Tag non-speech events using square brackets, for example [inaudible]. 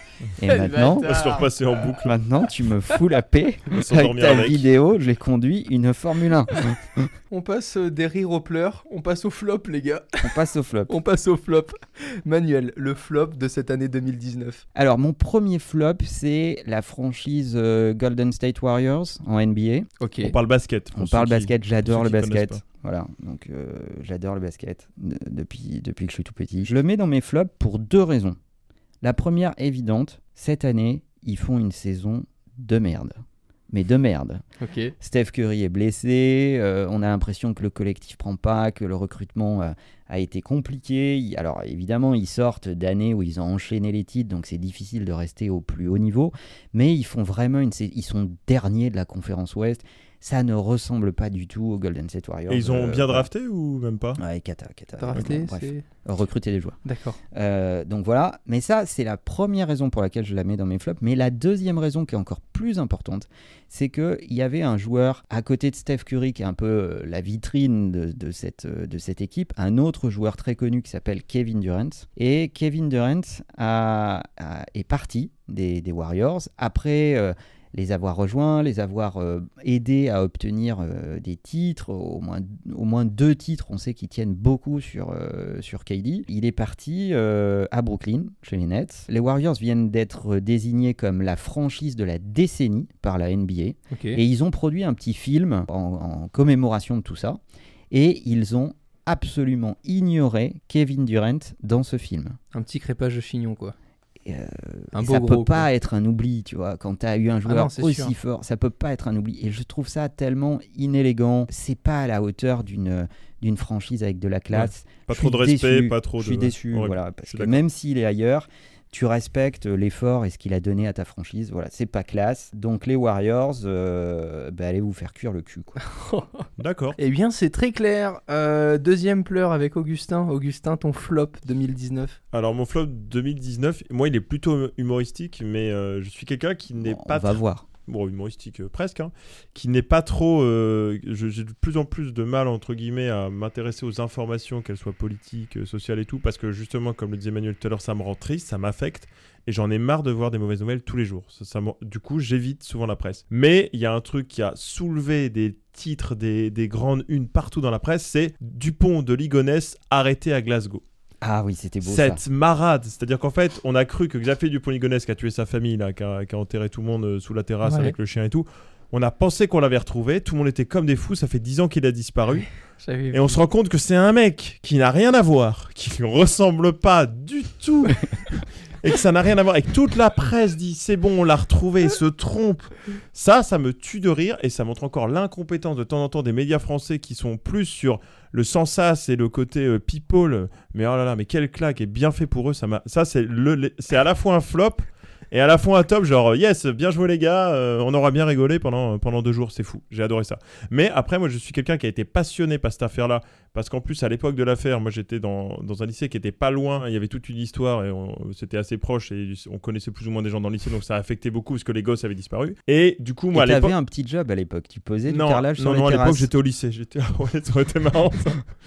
Et Quel maintenant, [laughs] On va se le repasser euh, en boucle, maintenant, tu me fous la paix on va avec s'endormir ta avec. vidéo. Je l'ai conduit une Formule 1. On passe euh, des rires aux pleurs, on passe au flop, les gars. [laughs] On passe au flop. On passe au flop. Manuel, le flop de cette année 2019. Alors, mon premier flop, c'est la franchise euh, Golden State Warriors en NBA. Ok. On parle basket. pour On ceux parle qui- basket, j'adore ceux le qui connaissent basket. Voilà, donc euh, j'adore le basket de- depuis, depuis que je suis tout petit. Je le mets dans mes flops pour deux raisons. La première évidente, cette année, ils font une saison de merde. Mais de merde. Ok. Steph Curry est blessé, euh, on a l'impression que le collectif prend pas, que le recrutement euh, a été compliqué. Il- Alors évidemment, ils sortent d'années où ils ont enchaîné les titres, donc c'est difficile de rester au plus haut niveau, mais ils font vraiment une sa- ils sont derniers de la conférence Ouest. Ça ne ressemble pas du tout aux Golden State Warriors. Et ils ont Euh, bien drafté ou même pas Ouais, cata, cata. Drafté, Euh, Bon, bref, c'est. recruter des joueurs. D'accord. Euh, donc voilà, mais ça c'est la première raison pour laquelle je la mets dans mes flops. Mais la deuxième raison qui est encore plus importante, c'est que il y avait un joueur à côté de Steph Curry qui est un peu euh, la vitrine de, de cette, euh, de cette équipe, un autre joueur très connu qui s'appelle Kevin Durant. Et Kevin Durant a- a- est parti des, des Warriors après... euh, les avoir rejoints, les avoir euh, aidés à obtenir euh, des titres, au moins, au moins deux titres, on sait qu'ils tiennent beaucoup sur, euh, sur KD. Il est parti euh, à Brooklyn, chez les Nets. Les Warriors viennent d'être désignés comme la franchise de la décennie par la NBA. Ok. Et ils ont produit un petit film en, en commémoration de tout ça. Et ils ont absolument ignoré Kevin Durant dans ce film. Un petit crépage de chignon, quoi. Et, euh, un Et beau ça gros, peut quoi. pas être un oubli, tu vois. Quand tu as eu Ah un joueur non, c'est aussi sûr. fort, ça peut pas être un oubli. Et je trouve ça tellement inélégant. C'est pas à la hauteur d'une d'une franchise avec de la classe. Pas Je trop suis de respect, déçu. pas trop de. Je suis déçu, Horrible. voilà, Je parce suis que d'accord. même s'il est ailleurs, tu respectes l'effort et ce qu'il a donné à ta franchise. Voilà, c'est pas classe. Donc les Warriors, euh, bah, allez vous faire cuire le cul, quoi. D'accord. Eh bien, c'est très clair. Euh, deuxième pleur avec Augustin. Augustin, ton flop 2019. Alors mon flop 2019, moi il est plutôt humoristique, mais euh, je suis quelqu'un qui n'est On pas va tr- voir. bon, humoristique euh, presque, hein, qui n'est pas trop. euh, je- J'ai de plus en plus de mal, entre guillemets, à m'intéresser aux informations, qu'elles soient politiques, euh, sociales et tout, parce que justement, comme le disait Manuel tout à l'heure, ça me rend triste, ça m'affecte, et j'en ai marre de voir des mauvaises nouvelles tous les jours. Ça- ça m'en- du coup, j'évite souvent la presse. Mais il y a un truc qui a soulevé des titres, des, des grandes unes partout dans la presse, c'est Dupont de Ligonnès arrêté à Glasgow Ah oui, c'était beau cette ça. marade. C'est-à-dire qu'en fait, on a cru que Xavier Dupont-Ligonnès, qui a tué sa famille, là, qui, a, qui a enterré tout le monde euh, sous la terrasse Ouais. avec le chien et tout, on a pensé qu'on l'avait retrouvé. Tout le monde était comme des fous. Ça fait 10 ans qu'il a disparu. J'avais Et on se rend compte que c'est un mec qui n'a rien à voir, qui ne ressemble pas du tout. et que ça n'a rien à voir. Et que toute la presse dit c'est bon, on l'a retrouvé, et se trompe. Ça, ça me tue de rire et ça montre encore l'incompétence de temps en temps des médias français qui sont plus sur le sensas et le côté euh, people. Mais oh là là, mais quelle claque et bien fait pour eux. Ça, m'a- ça c'est le- le- c'est à la fois un flop Et à la fin, un top, genre, yes, bien joué les gars, euh, on aura bien rigolé pendant, pendant deux jours, c'est fou, j'ai adoré ça. Mais après, moi, je suis quelqu'un qui a été passionné par cette affaire-là, parce qu'en plus, à l'époque de l'affaire, moi, j'étais dans, dans un lycée qui était pas loin, il y avait toute une histoire, et on- c'était assez proche, et on connaissait plus ou moins des gens dans le lycée, donc ça affectait beaucoup, parce que les gosses avaient disparu. Et du coup, moi, Et à l'époque t'avais un petit job à l'époque. Tu posais du non, carrelage non, sur les non, à l'époque terrasses. j'étais au lycée. J'étais, [laughs] Ah ouais, ça aurait été marrant. ça.